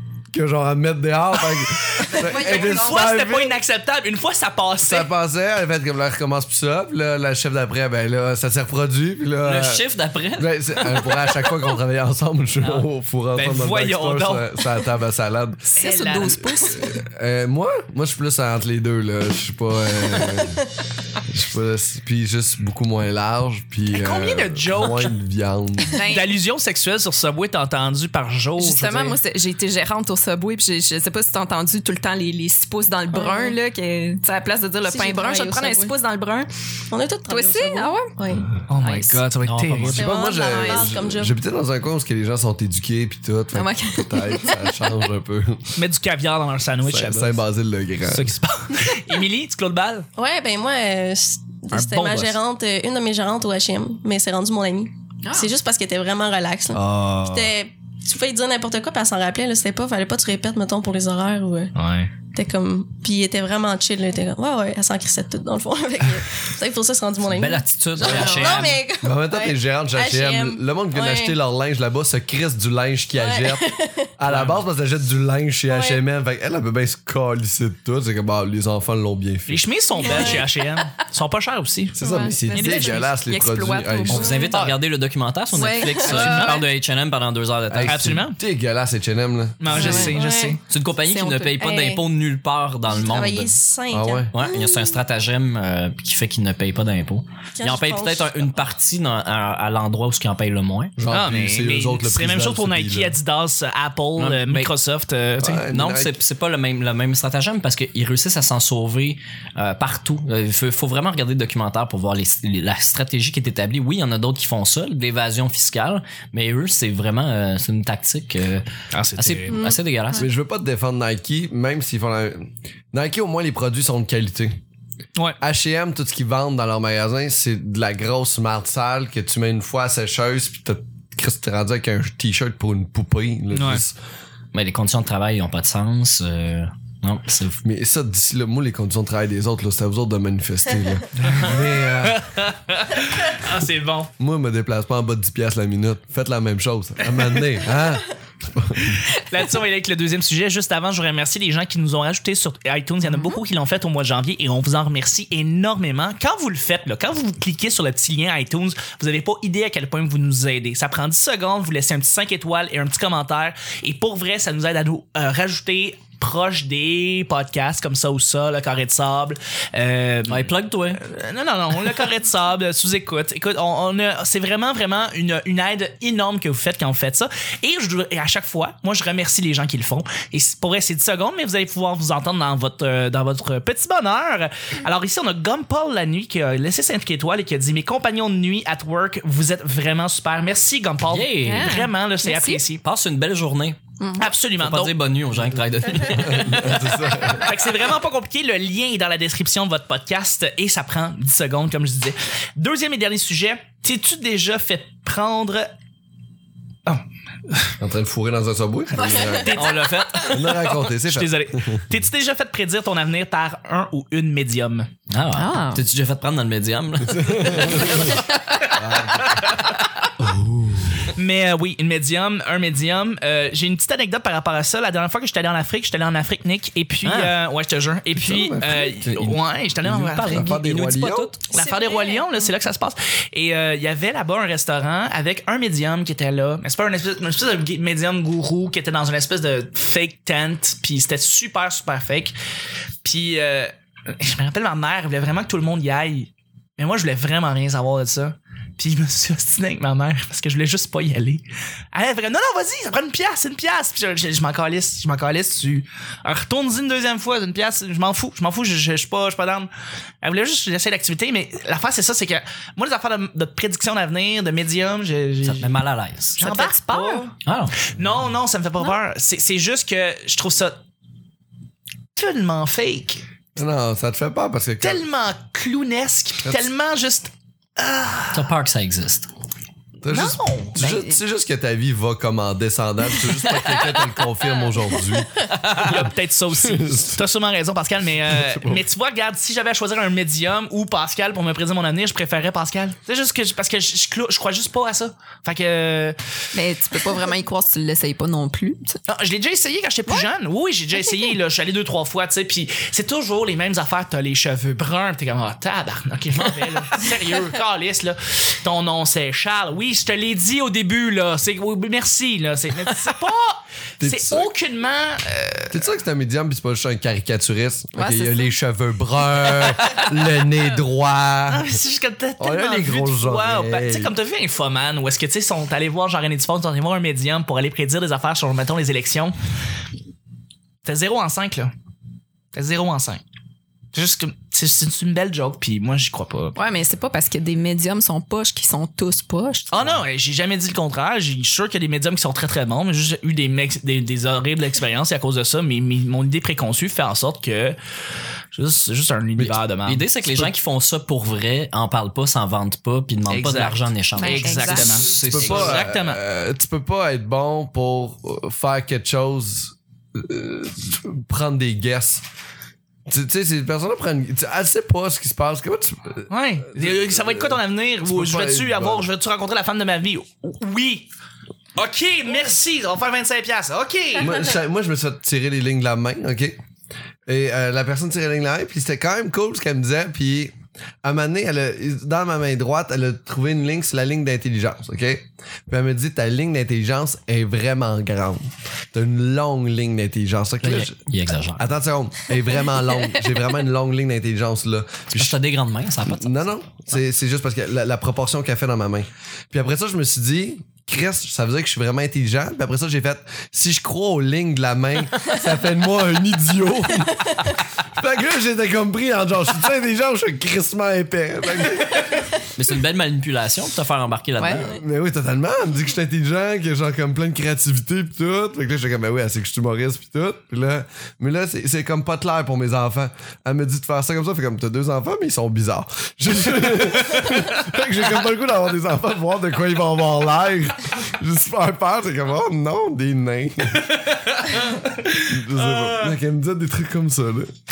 que genre à me mettre dehors. Fait que- elle était Une fois, super c'était pas vite. inacceptable. Une fois, ça passait. Ça passait, elle fait comme là, recommence plus ça. Puis là, la chef d'après, ben là, ça s'est reproduit. Puis là. Le euh, chiffre d'après. ben, c'est- elle pourrait, à chaque fois qu'on travaillait ensemble, je suis au four ensemble Ben, dans le voyons backstore, donc. sur- sur la table à salade. 6 ou Elle a- 12 pouces. Euh, moi, moi, je suis plus entre les deux, là. Je suis pas. euh, je suis pas. Puis juste beaucoup moins large. Puis. euh, combien de jokes? Moins de viande. Ben, D'allusions sexuelles sur Subway, t'as entendu par jour. je veux Justement, dire. moi, c'était- j'ai été gérante au Subway, puis j'ai- je sais pas si t'as entendu tout le temps les, les six pouces dans le brun, Ouais. là, que, tu sais, à la place de dire le Si, pain j'ai brun, je vais travaillé te au Subway. prendre un six pouces dans le brun. On a tous Toi travaillé aussi? au Subway. Ah ouais? Ouais. Oh my Nice. god, ça va être Non, pas terrible. moi. Je sais pas, moi, C'est vraiment de la merde j'ai- comme job. j'habitais dans un coin où ce que les gens sont éduqués puis tout. Fait Ah, que ouais. Peut-être, ça change un peu. Mettre du caviar dans leur sandwich. Saint- là-bas. Saint-Basile-le-Grand. C'est ça qui se passe. Émilie, tu clôt le bal? Ouais, ben moi, euh, c- Un c'était bon ma boss. gérante, euh, une de mes gérantes au HM, mais c'est rendu mon amie. C'est juste parce qu'elle était vraiment relax. là. Ah. C'était- Tu pouvais dire n'importe quoi, puis elle s'en rappelait, là, c'était pas, fallait pas que tu répètes, mettons, pour les horaires ou. euh, Ouais. T'es comme. Puis il était vraiment chill, là. T'es comme. Ouais, ouais, elle s'en crissait toute, dans le fond. Fait que, peut-être pour ça, c'est rendu mon ami. Belle attitude. non, la chaîne. non, mais. Ah, Mais en même temps, Ouais. t'es gérante de H&M. H&M. Le monde qui vient Ouais. d'acheter leur linge là-bas se crisse du linge qu'ils Ouais. achètent. À la base, parce qu'elle achète du linge chez Ouais. H&M. Fait qu'elle, elle peut bien se calisser de tout. C'est que bah, les enfants l'ont bien fait. Les chemises sont belles chez H&M. Ils sont pas chères aussi. C'est ça, Ouais, mais c'est c'est ça. dégueulasse, les Ils produits. exploitent au Hey, On bout. vous invite à regarder le documentaire sur Ouais. Netflix Ouais. euh, qui parle de H&M pendant deux heures de temps. hey, c'est Absolument. Dégueulasse, H&M, là. Non, je Ouais. sais, je Ouais. sais. C'est une compagnie C'est qui ne honteux. paye pas Hey. d'impôts nulle part dans le monde. Travaillé 5 Ah ouais? Ouais, il y a c'est un stratagème euh, qui fait qu'ils ne payent pas d'impôts. Quand Ils en je payent pense- peut-être un- une partie dans- à, à l'endroit où ce qu'ils en payent le moins. Genre, Ah, puis mais, c'est mais eux autres le c'est la même prix chose pour dans ce Nike, pays-là. Adidas, Apple, Ouais, euh, mais- Microsoft. euh, tu sais. Ouais, Non, Nike. c'est c'est pas le même le même stratagème parce qu'ils réussissent à s'en sauver euh, partout. Il faut, faut vraiment regarder le documentaire pour voir les, les- la stratégie qui est établie. Oui, il y en a d'autres qui font ça, l'évasion fiscale, mais eux, c'est vraiment euh, c'est une tactique euh, Ah, assez, assez dégueulasse. Mais je veux pas te défendre Nike, même s'ils font la... Nike, au moins, les produits sont de qualité. Ouais. H&M, tout ce qu'ils vendent dans leur magasin, c'est de la grosse marde sale que tu mets une fois à sécheuse puis t'as Chris, t'es rendu avec un t-shirt pour une poupée. là. Ouais. C'est- Mais les conditions de travail n'ont pas de sens. euh, non, c'est Mais ça, d'ici là, moi, les conditions de travail des autres, là, c'est à vous autres de manifester. là. Mais euh, Ah, c'est bon. moi, je me déplace pas en bas de 10$ piastres la minute. Faites la même chose. À un moment donné, hein? Là-dessus, on va aller avec le deuxième sujet. Juste avant, je voudrais remercier les gens qui nous ont rajoutés sur iTunes. Il y en a beaucoup qui l'ont fait au mois de janvier et on vous en remercie énormément. Quand vous le faites, là, quand vous cliquez sur le petit lien iTunes, vous n'avez pas idée à quel point vous nous aidez. Ça prend 10 secondes, vous laissez un petit 5 étoiles et un petit commentaire. Et pour vrai, ça nous aide à nous euh, rajouter proche des podcasts comme ça ou ça, le carré de sable. Euh, Ouais, plug-toi. Euh, non, non, non, le carré de sable, euh, sous-écoute. Écoute, on, on a- c'est vraiment, vraiment une, une aide énorme que vous faites quand vous faites ça. Et, je, dois- et à chaque fois, moi, je remercie les gens qui le font. Et c'est- pour vrai, c'est 10 secondes, mais vous allez pouvoir vous entendre dans votre, euh, dans votre petit bonheur. Alors ici, on a Gumpal la nuit qui a laissé 5 étoiles et qui a dit Mes compagnons de nuit at work, vous êtes vraiment super. Merci, Gumpal. Yeah. Vraiment, là, c'est Merci. apprécié. Passe une belle journée. Absolument. Faut pas Donc, dire bonne nuit aux gens qui travaillent de nuit. Fait que c'est vraiment pas compliqué. Le lien est dans la description de votre podcast et ça prend 10 secondes, comme je disais. Deuxième et dernier sujet. T'es-tu déjà fait prendre. en train de fourrer dans un subway. euh, On l'a fait. On l'a raconté, c'est Je suis fait. désolé. T'es-tu déjà fait prédire ton avenir par un ou une médium? Ah, ouais. Ah. T'es-tu déjà fait prendre dans le médium? là? Mais euh, oui, une médium, un médium. Euh, J'ai une petite anecdote par rapport à ça. La dernière fois que j'étais allé en Afrique, j'étais allé en Afrique, Nick. Et puis, Ah. ben, euh, ouais, je te jure. Et puis, en Afrique? euh, ouais, j'étais allé en Afrique. L'affaire des Il nous rois dit pas lions. tout. L'affaire C'est des Rois vrai. Lions, là, c'est là que ça se passe. Et euh, il y avait là-bas un restaurant avec un médium qui était là. Mais c'est pas un espèce, une espèce de gu- médium gourou qui était dans une espèce de fake tent. Puis c'était super, super fake. Puis euh, je me rappelle, ma mère elle voulait vraiment que tout le monde y aille. Mais moi, je voulais vraiment rien savoir de ça. Puis je me suis ostiné avec ma mère parce que je voulais juste pas y aller. Elle elle fait comme, non, non, vas-y, ça prend une pièce, une pièce. Puis je, je- je m'en calisse, je m'en calisse, tu. Alors, Retourne-y une deuxième fois, une pièce, je m'en fous, je m'en fous, je, je, je suis pas, je suis pas down. Elle voulait juste laisser l'activité, mais l'affaire, c'est ça, c'est que moi, les affaires de, de prédiction d'avenir, de médium, j'ai. j'ai- Ça te met mal à l'aise. j'en te parle fait pas. peur? Ah, Non, non, ça me fait pas peur. C'est c'est juste que je trouve ça tellement fake. Non, ça te fait pas parce que. quand- Tellement clownesque, puis tellement juste. T'as peur que ça existe. t'as non, juste- tu ben- sais juste- tu sais juste que ta vie va comme en descendant. Tu sais juste pas que quelqu'un te le confirme aujourd'hui. Il y a peut-être ça aussi. T'as sûrement raison, Pascal, mais, euh, mais tu vois, regarde, si j'avais à choisir un médium ou Pascal pour me prédire mon avenir, je préférais Pascal. C'est juste que je- parce que je, je clo- je crois juste pas à ça. Fait que euh, Mais tu peux pas vraiment y croire si tu l'essayes pas non plus. tu sais. non, je l'ai déjà essayé quand j'étais plus jeune. Oui, j'ai déjà essayé. Là, je suis allé deux trois fois, tu sais. Puis c'est toujours les mêmes affaires. T'as les cheveux bruns, pis t'es comme ah tabarnak, je m'en vais là. Sérieux, calice là. Ton nom c'est Charles. Oui, je te l'ai dit au début là. C'est oui, merci là. C'est mais c'est pas. T'es-tu C'est sûr? aucunement. euh, T'es sûr que c'est un médium pis c'est pas juste un caricaturiste? Ouais, Ok, il c'est a ça. les cheveux bruns, le nez droit. Ah, mais c'est juste que t'as On a tellement Oh, les vu grosses de fois. oreilles. Ben, tu sais, comme t'as vu Infoman, où est-ce que, tu sais, sont allés voir Jean-René Dufort, ils sont allés voir un médium pour aller prédire des affaires sur, mettons, les élections. T'es 0 en 5, là. T'es 0 en 5. C'est juste que c'est- c'est une belle joke, puis moi, j'y crois pas. Ouais, mais c'est pas parce que des médiums sont poches qu'ils sont tous poches. Oh non, j'ai jamais dit le contraire. J'ai- Je suis sûr qu'il y a des médiums qui sont très très bons, mais j'ai juste eu des, mecs- des, des horribles expériences et à cause de ça, mais, mais mon idée préconçue fait en sorte que juste- c'est juste un univers de merde. L'idée, c'est que les gens qui font ça pour vrai en parlent pas, s'en vendent pas, puis demandent pas Exact. de l'argent en Ben, échange. Ouais, exact. Exactement. Tu C'est peux ça. pas, euh, Exactement. euh, tu peux pas être bon pour euh, faire quelque chose, euh, prendre des guesses. Tu tu sais, ces personnes-là prennent. tu- Elle sait pas ce qui se passe. Comment tu. euh, Ouais. Euh, Ça va être quoi ton avenir? Ou peux je pas vais-tu être avoir, bon. je vais-tu rencontrer la femme de ma vie? Oui. OK, merci. On va faire 25$. piastres. OK. moi, je, moi, je me suis fait tirer les lignes de la main, OK? Et euh, la personne tirait les lignes de la main, puis c'était quand même cool ce qu'elle me disait. Puis à un moment donné, elle a- dans ma main droite, elle a trouvé une ligne sur la ligne d'intelligence, OK? Puis elle me dit, ta ligne d'intelligence est vraiment grande. T'as une longue ligne d'intelligence. OK? Là, je- Il exagère. Ah, Attends une seconde, elle est vraiment longue. J'ai vraiment une longue ligne d'intelligence, là. Puis Parce que t'as des grandes mains, ça a pas de sens. non, non. C'est, c'est juste parce que la, la proportion qu'elle fait dans ma main. Puis après ça, je me suis dit, Chris, ça veut dire que je suis vraiment intelligent. Puis après ça, j'ai fait, si je crois aux lignes de la main, ça fait de moi un idiot. fait que là, j'étais compris en genre, je suis intelligent ou je suis crissement épais. Fait que- Mais c'est une belle manipulation de te faire embarquer là-dedans. Ouais. mais oui, totalement. Elle me dit que je suis intelligent, que j'ai genre comme plein de créativité pis tout. Fait que là, j'étais comme, ben oui, elle sait que je suis humoriste pis tout. Puis là, mais là, c'est, c'est comme pas clair pour mes enfants. Elle me dit de faire ça comme ça. Fait comme, t'as deux enfants, mais ils sont bizarres. Je- fait que j'ai comme pas le goût d'avoir des enfants pour voir de quoi ils vont avoir l'air. J'ai super peur. C'est comme, oh non, des nains. je sais pas. Fait qu'elle me dit des trucs comme ça, là.